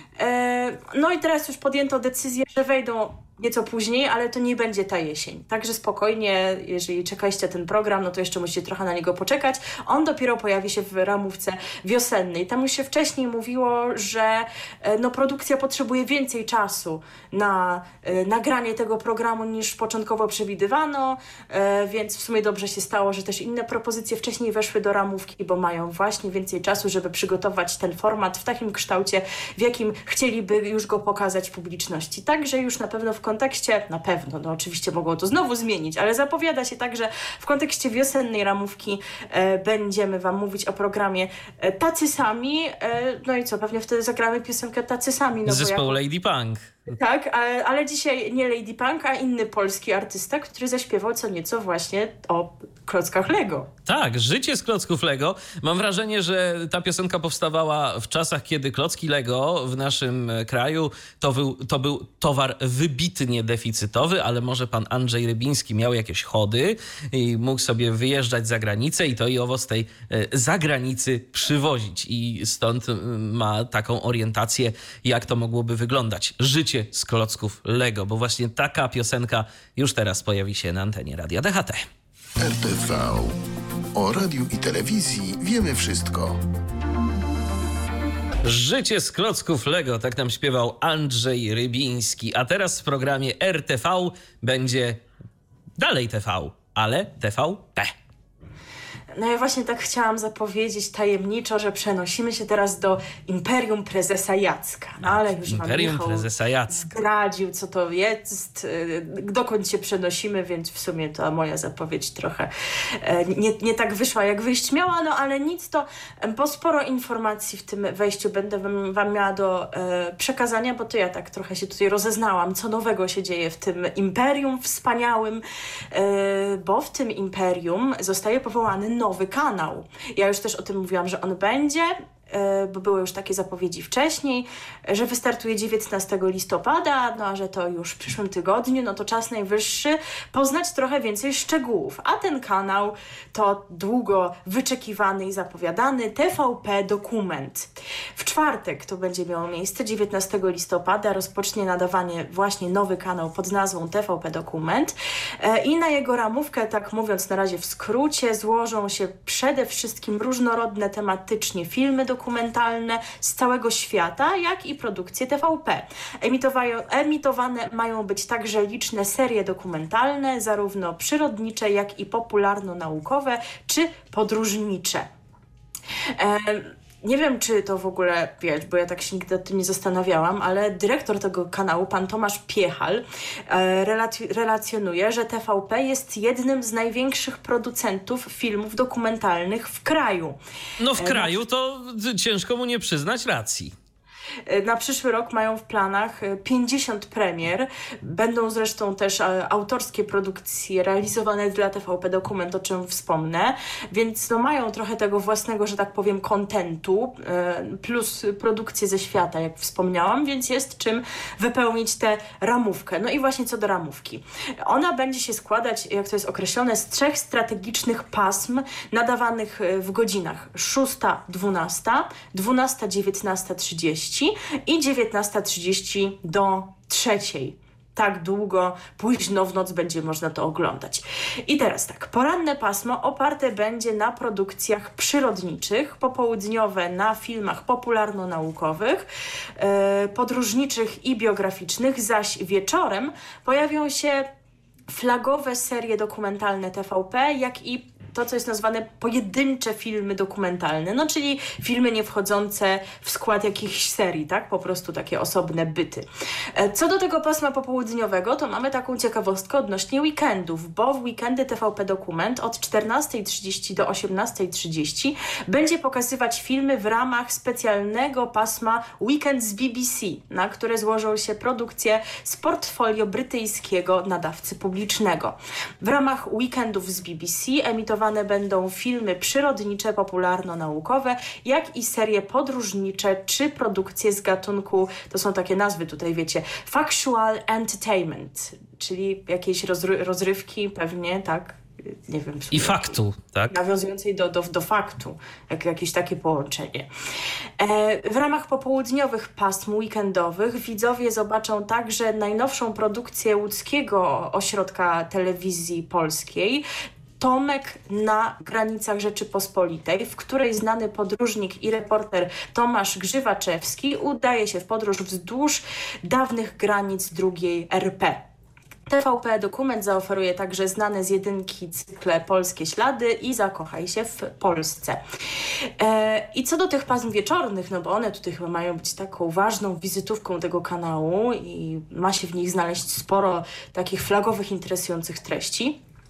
No i teraz już podjęto decyzję, że wejdą nieco później, ale to nie będzie ta jesień. Także spokojnie, jeżeli czekaliście ten program, no to jeszcze musicie trochę na niego poczekać. On dopiero pojawi się w ramówce wiosennej. Tam już się wcześniej mówiło, że e, no, produkcja potrzebuje więcej czasu na e, nagranie tego programu niż początkowo przewidywano, e, więc w sumie dobrze się stało, że też inne propozycje wcześniej weszły do ramówki, bo mają właśnie więcej czasu, żeby przygotować ten format w takim kształcie, w jakim chcieliby już go pokazać publiczności. Także już na pewno w kontekście, na pewno, no oczywiście mogą to znowu zmienić, ale zapowiada się tak, że w kontekście wiosennej ramówki e, będziemy Wam mówić o programie e, Tacy Sami. E, no i co, pewnie wtedy zagramy piosenkę Tacy Sami. No Zespołu Lady Punk. Tak, ale dzisiaj nie Lady Punk, a inny polski artysta, który zaśpiewał co nieco właśnie o klockach Lego. Tak, życie z klocków Lego. Mam wrażenie, że ta piosenka powstawała w czasach, kiedy klocki Lego w naszym kraju to był, to był towar wybitnie deficytowy, ale może pan Andrzej Rybiński miał jakieś chody i mógł sobie wyjeżdżać za granicę i to i owo z tej e, zagranicy przywozić. I stąd ma taką orientację, jak to mogłoby wyglądać. Życie z klocków Lego, bo właśnie taka piosenka już teraz pojawi się na antenie Radia DHT. RTV. O radiu i telewizji wiemy wszystko. Życie z klocków Lego, tak nam śpiewał Andrzej Rybiński. A teraz w programie RTV będzie dalej TV, ale TVP. No ja właśnie tak chciałam zapowiedzieć tajemniczo, że przenosimy się teraz do Imperium Prezesa Jacka. No ale już Imperium Prezesa Jacka. zdradził, co to jest, y, dokąd się przenosimy, więc w sumie ta moja zapowiedź trochę e, nie, nie tak wyszła, jak wyjść miała, no ale nic to, bo sporo informacji w tym wejściu będę wam, wam miała do e, przekazania, bo to ja tak trochę się tutaj rozeznałam, co nowego się dzieje w tym Imperium wspaniałym, e, bo w tym Imperium zostaje powołany nowy kanał. Ja już też o tym mówiłam, że on będzie. E, bo były już takie zapowiedzi wcześniej, że wystartuje 19 listopada, no a że to już w przyszłym tygodniu, no to czas najwyższy poznać trochę więcej szczegółów. A ten kanał to długo wyczekiwany i zapowiadany TVP Dokument. W czwartek to będzie miało miejsce, 19 listopada rozpocznie nadawanie właśnie nowy kanał pod nazwą TVP Dokument e, i na jego ramówkę, tak mówiąc na razie w skrócie, złożą się przede wszystkim różnorodne tematycznie filmy dokumentalne, dokumentalne z całego świata, jak i produkcje TVP. emitowane mają być także liczne serie dokumentalne, zarówno przyrodnicze, jak i popularno-naukowe czy podróżnicze. Nie wiem, czy to w ogóle wiesz, bo ja tak się nigdy o tym nie zastanawiałam, ale dyrektor tego kanału, pan Tomasz Piechal, e, relac- relacjonuje, że TVP jest jednym z największych producentów filmów dokumentalnych w kraju. No w e, kraju to ciężko mu nie przyznać racji. E, na przyszły rok mają w planach 50 e, premier. Będą zresztą też e, autorskie produkcje realizowane dla TVP Dokument, o czym wspomnę, więc no mają trochę tego własnego, że tak powiem, kontentu, plus produkcje ze świata, jak wspomniałam, więc jest czym wypełnić tę ramówkę. No i właśnie co do ramówki. Ona będzie się składać, jak to jest określone, z trzech strategicznych pasm nadawanych w godzinach 6-12, 12-19.30 i 19.30 do 3 tak długo, późno w noc będzie można to oglądać. I teraz tak, poranne pasmo oparte będzie na produkcjach przyrodniczych, popołudniowe na filmach popularno-naukowych, yy, podróżniczych i biograficznych, zaś wieczorem pojawią się flagowe serie dokumentalne TVP, jak i to, co jest nazwane pojedyncze filmy dokumentalne, no czyli filmy nie wchodzące w skład jakichś serii, tak? Po prostu takie osobne byty. E, co do tego pasma popołudniowego, to mamy taką ciekawostkę odnośnie weekendów, bo w weekendy TVP Dokument od 14.30 do 18.30 będzie pokazywać filmy w ramach specjalnego pasma Weekend z BBC, na które złożą się produkcje z portfolio brytyjskiego nadawcy publicznego. W ramach weekendów z BBC emitowane emitowane będą filmy przyrodnicze, popularno-naukowe, jak i serie podróżnicze czy produkcje z gatunku, to są takie nazwy tutaj wiecie, factual entertainment, czyli jakieś rozry rozrywki pewnie, tak, nie wiem. I faktu, tak? Nawiązującej do, do, do faktu, jak, jakieś takie połączenie. E, w ramach popołudniowych pasm weekendowych widzowie zobaczą także najnowszą produkcję łódzkiego ośrodka telewizji polskiej, Tomek na granicach Rzeczypospolitej, w której znany podróżnik i reporter Tomasz Grzywaczewski udaje się w podróż wzdłuż dawnych granic drugiej RP. TVP Dokument zaoferuje także znane z jedynki cykle Polskie Ślady i Zakochaj się w Polsce. E, I co do tych pasm wieczornych, no bo one tutaj chyba mają być taką ważną wizytówką tego kanału i ma się w nich znaleźć sporo takich flagowych, interesujących treści.